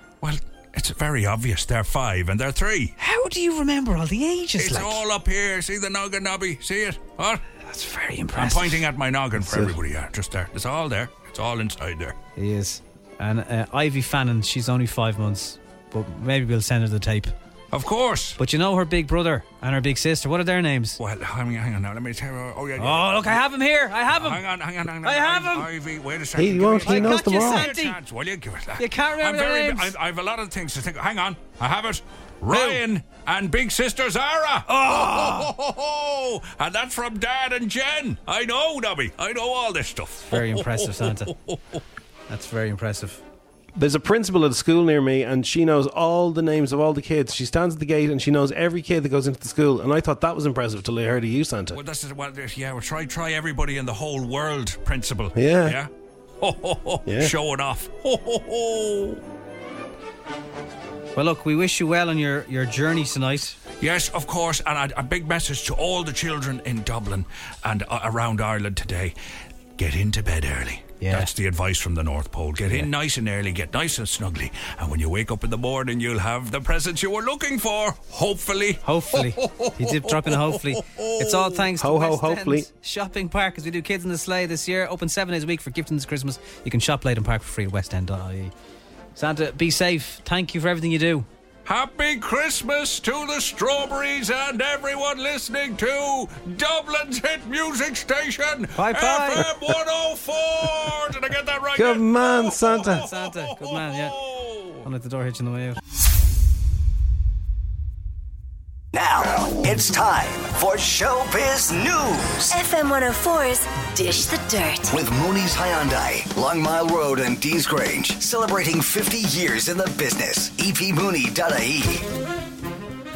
Well, it's very obvious. They're five and they're three. How do you remember all the ages? it's like? all up here. See the noggin, Nobby? See it? What? That's very I'm impressive. pointing at my noggin for That's it. everybody. Yeah, just there. It's all there. It's all inside there. He is. And uh, Ivy Fannin, she's only five months, but maybe we'll send her the tape. Of course. But you know her big brother and her big sister. What are their names? Well, I mean, hang on now. Let me tell you. Oh, yeah. Oh, look, I have him here. I have him. Oh, Hang on, hang on, hang on. I have him. Ivy, wait a He second. Give won't- me a he knows them second. Give me a all. Santa. chance, Will you give us that? You can't remember I'm their very, names. I, I have a lot of things to think. Hang on, I have it. Ryan and big sister Zara. Oh. and that's from Dad and Jen. I know, Nobby. I know all this stuff. Very impressive, Santa. That's very impressive. There's a principal at a school near me, and she knows all the names of all the kids. She stands at the gate and she knows every kid that goes into the school. And I thought that was impressive till I heard of you, Santa. Well, that's well, yeah. Well, try try everybody in the whole world, principal. Yeah. yeah. Ho, ho, ho. Yeah. Showing off. Ho, ho, ho. Well, look, we wish you well on your, your journey tonight. Yes, of course, and a, a big message to all the children in Dublin and uh, around Ireland today: get into bed early. Yeah. That's the advice from the North Pole. Get in nice and early, get nice and snugly, and when you wake up in the morning, you'll have the presents you were looking for. Hopefully, Hopefully. He did drop in a hopefully. It's all thanks Ho, to ho, West hopefully. End Shopping Park as we do Kids in the Sleigh this year. Open seven days a week for gifting this Christmas. E. You can shop Leyden Park for free at westend.ie. Santa, be safe. Thank you for everything you do. Happy Christmas to the strawberries and everyone listening to Dublin's hit music station, Bye bye. FM 104. Did I get that right? Good man, Santa. Santa, good man, yeah. Don't let the door hitch on the way out. Now it's time for Showbiz News FM 104's Dish the Dirt. with Mooney's Hyundai, Long Mile Road, and Dean's Grange, celebrating 50 years in the business. E EPMooney.ie.